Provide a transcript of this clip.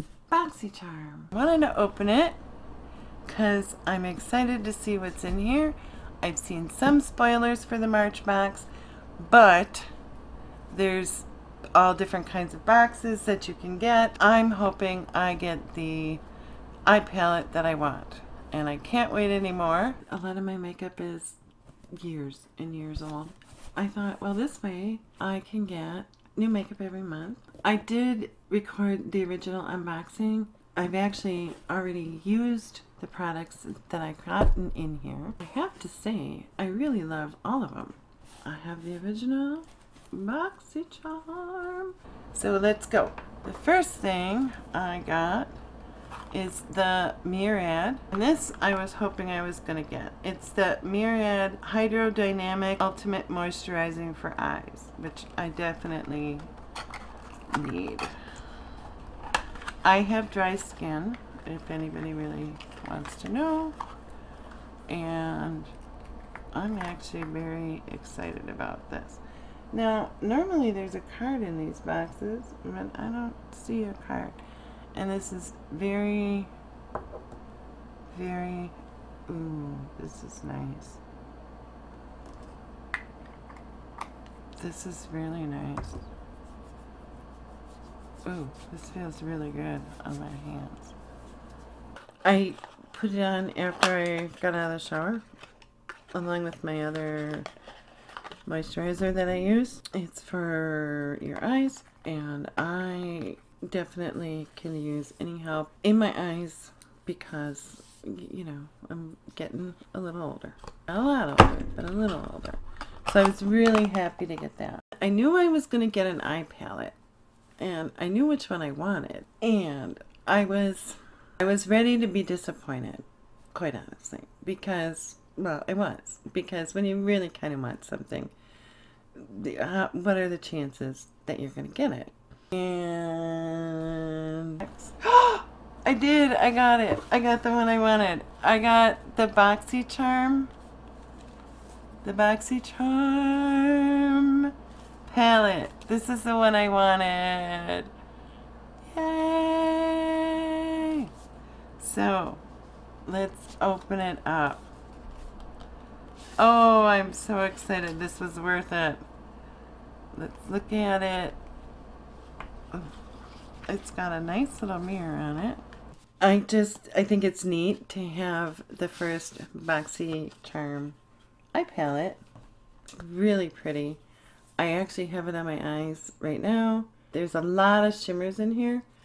BoxyCharm. I wanted to open it because I'm excited to see what's in here. I've seen some spoilers for the March box, but there's all different kinds of boxes that you can get. I'm hoping I get the eye palette that I want and I can't wait anymore. A lot of my makeup is years and years old. I thought, well, this way I can get new makeup every month. I did record the original unboxing. I've actually already used the products that I got in here. I have to say, I really love all of them. I have the original BoxyCharm. So let's go. The first thing I got is the Murad. And this I was hoping I was going to get. It's the Murad Hydrodynamic Ultimate Moisturizing for Eyes, which I definitely need. I have dry skin, if anybody really wants to know. And I'm actually very excited about this. Now, normally there's a card in these boxes, but I don't see a card and this is very very ooh this is nice. This is really nice. Ooh this feels really good on my hands. I put it on after I got out of the shower along with my other moisturizer that I use. It's for your eyes and I definitely can use any help in my eyes because, you know, I'm getting a little older. A lot older, but a little older. So I was really happy to get that. I knew I was going to get an eye palette and I knew which one I wanted. And I was, I was ready to be disappointed, quite honestly, because, well, I was. Because when you really kind of want something, the, uh, what are the chances that you're going to get it? And I did. I got it. I got the one I wanted. I got the boxy charm. The boxy charm palette. This is the one I wanted. Yay! So, let's open it up. Oh, I'm so excited. This was worth it. Let's look at it it's got a nice little mirror on it. I just, I think it's neat to have the first Boxy Charm eye palette. Really pretty. I actually have it on my eyes right now. There's a lot of shimmers in here.